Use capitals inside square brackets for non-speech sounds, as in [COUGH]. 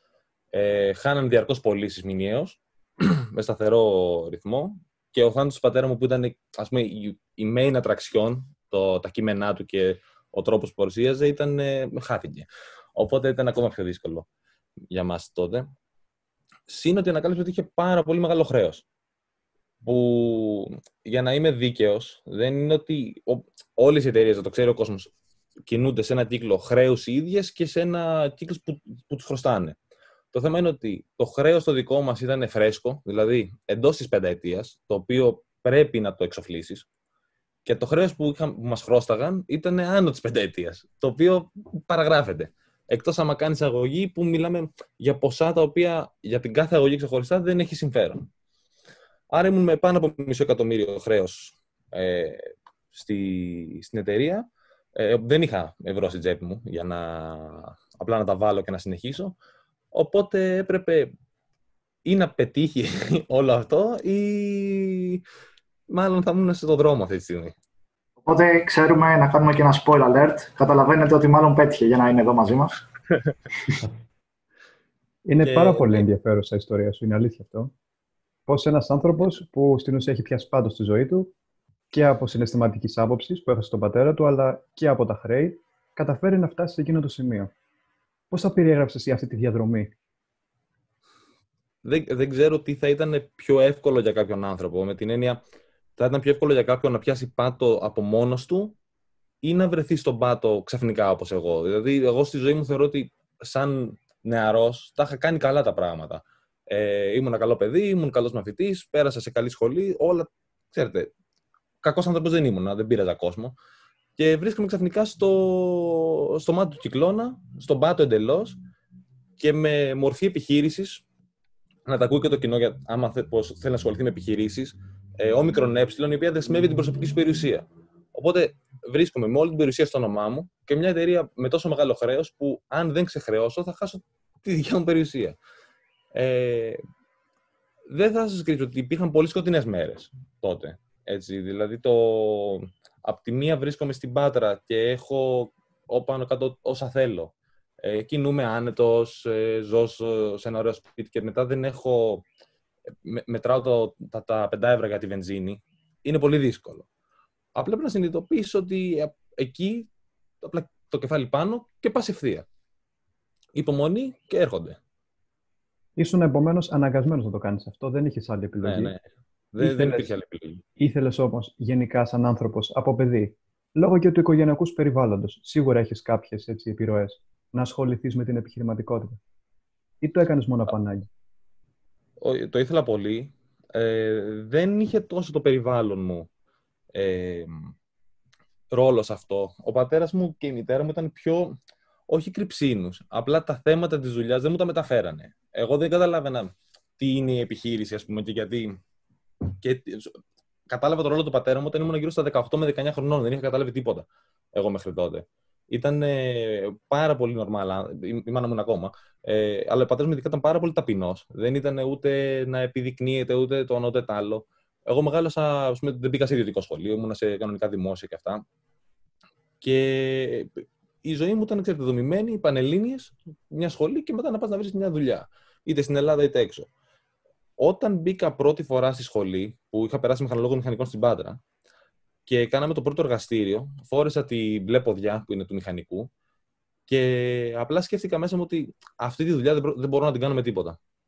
ε, χάνανε διαρκώς πωλήσεις μηνιαίως, [CLEARS THROAT] με σταθερό ρυθμό. Και ο θάνατος του πατέρα μου, που ήταν ας πούμε, η main attraction, το, τα κείμενά του και ο τρόπος που παρουσίαζε, ήταν, ε, χάθηκε. Οπότε ήταν ακόμα πιο δύσκολο για μας τότε. Συν ότι ανακάλυψε ότι είχε πάρα πολύ μεγάλο χρέος που για να είμαι δίκαιος, δεν είναι ότι όλες οι εταιρείες, να το ξέρει ο κόσμος, κινούνται σε ένα κύκλο χρέους οι ίδιες και σε ένα κύκλος που, που τους χρωστάνε. Το θέμα είναι ότι το χρέος το δικό μας ήταν φρέσκο, δηλαδή εντός της πενταετίας, το οποίο πρέπει να το εξοφλήσεις. Και το χρέος που, που μας χρώσταγαν ήταν άνω της πενταετίας, το οποίο παραγράφεται. Εκτός άμα κάνεις αγωγή που μιλάμε για ποσά τα οποία για την κάθε αγωγή ξεχωριστά δεν έχει συμφέρον. Άρα ήμουν με πάνω από μισό εκατομμύριο χρέος ε, στη, στην εταιρεία. Ε, δεν είχα ευρώ στην τσέπη μου για να απλά να τα βάλω και να συνεχίσω. Οπότε έπρεπε ή να πετύχει [LAUGHS] όλο αυτό ή μάλλον θα ήμουν στον δρόμο αυτή τη στιγμή. Οπότε ξέρουμε να κάνουμε και ένα spoiler alert. Καταλαβαίνετε ότι μάλλον πέτυχε για να είναι εδώ μαζί μας. [LAUGHS] είναι πάρα πολύ ενδιαφέρουσα η ιστορία σου, είναι αλήθεια αυτό πώ ένας άνθρωπος που στην ουσία έχει πιάσει πάντως στη ζωή του και από συναισθηματικής άποψης που έχασε τον πατέρα του, αλλά και από τα χρέη, καταφέρει να φτάσει σε εκείνο το σημείο. Πώς θα περιέγραψες εσύ αυτή τη διαδρομή, δεν, δεν ξέρω τι θα ήταν πιο εύκολο για κάποιον άνθρωπο. Με την έννοια, θα ήταν πιο εύκολο για κάποιον να πιάσει πάτο από μόνος του ή να βρεθεί στον πάτο ξαφνικά όπως εγώ. Δηλαδή, εγώ στη ζωή μου θεωρώ ότι σαν νεαρός τα είχα κάνει καλά τα πράγματα. Ε, ήμουν ένα καλό παιδί, ήμουν καλός μαθητής, πέρασα σε καλή σχολή. Όλα, ξέρετε, κακός άνθρωπος δεν ήμουν, δεν πήραζα κόσμο. Και βρίσκομαι ξαφνικά στο, στο μάτι του κυκλώνα, στον πάτο εντελώς και με μορφή επιχείρησης. Να τα ακούει και το κοινό, για, άμα θέλει να ασχοληθεί με επιχειρήσεις. Ε, όμικρον ε, η οποία δεσμεύει την προσωπική σου περιουσία. Οπότε βρίσκομαι με όλη την περιουσία στο όνομά μου και μια εταιρεία με τόσο μεγάλο χρέος που αν δεν ξεχρεώσω θα χάσω τη δικιά μου περιουσία. Ε, δεν θα σας κρύψω ότι υπήρχαν πολύ σκοτεινές μέρες τότε. Έτσι, δηλαδή, το... απ' τη μία βρίσκομαι στην Πάτρα και έχω πάνω κάτω όσα θέλω. Ε, κινούμαι άνετος, ε, ζω σε ένα ωραίο σπίτι και μετά δεν έχω... Με, μετράω το, τα, τα 5 ευρώ για τη βενζίνη. Είναι πολύ δύσκολο. Απλά πρέπει να συνειδητοποιήσω ότι ε, εκεί απλά το κεφάλι πάνω και πας ευθεία. Υπομονή και έρχονται. Ήσουν επομένως αναγκασμένος να το κάνεις αυτό, δεν είχες άλλη επιλογή. Ναι, ναι. Δεν, δεν υπήρχε άλλη επιλογή. Ήθελες όμως γενικά, σαν άνθρωπος, από παιδί, λόγω και του οικογενειακούς περιβάλλοντος, σίγουρα έχεις κάποιες επιρροές, να ασχοληθείς με την επιχειρηματικότητα. Ή το έκανες μόνο από ανάγκη; Το ήθελα πολύ. Ε, δεν είχε τόσο το περιβάλλον μου ε, ρόλο σε αυτό. Ο πατέρας μου και η μητέρα μου ήταν πιο, όχι κρυψίνους. Απλά τα θέματα της δουλειάς δεν μου τα μεταφέρανε. Εγώ δεν καταλάβαινα τι είναι η επιχείρηση, ας πούμε, και γιατί. Και κατάλαβα τον ρόλο του πατέρα μου όταν ήμουν γύρω στα 18 με 19 χρονών. Δεν είχα καταλάβει τίποτα εγώ μέχρι τότε. Ήταν ε, πάρα πολύ νορμάλα. Η μάνα μου είναι ακόμα. Ε, αλλά ο πατέρας μου ειδικά ήταν πάρα πολύ ταπεινός. Δεν ήταν ούτε να επιδεικνύεται ούτε το ένα ούτε το άλλο. Εγώ μεγάλωσα, ας πούμε, δεν πήγα σε ιδιωτικό σχολείο, ήμουν σε κανονικά δημόσια και αυτά. Και η ζωή μου ήταν εξαρτηδομημένη, πανελλήνιες, μια σχολή και μετά να πας να βρεις μια δουλειά. Είτε στην Ελλάδα είτε έξω. Όταν μπήκα πρώτη φορά στη σχολή, που είχα περάσει μηχανολόγο μηχανικών στην Πάντρα, και κάναμε το πρώτο εργαστήριο, φόρεσα τη μπλε ποδιά που είναι του μηχανικού και απλά σκέφτηκα μέσα μου ότι αυτή τη δουλειά δεν μπορώ να την κάνω με τίποτα.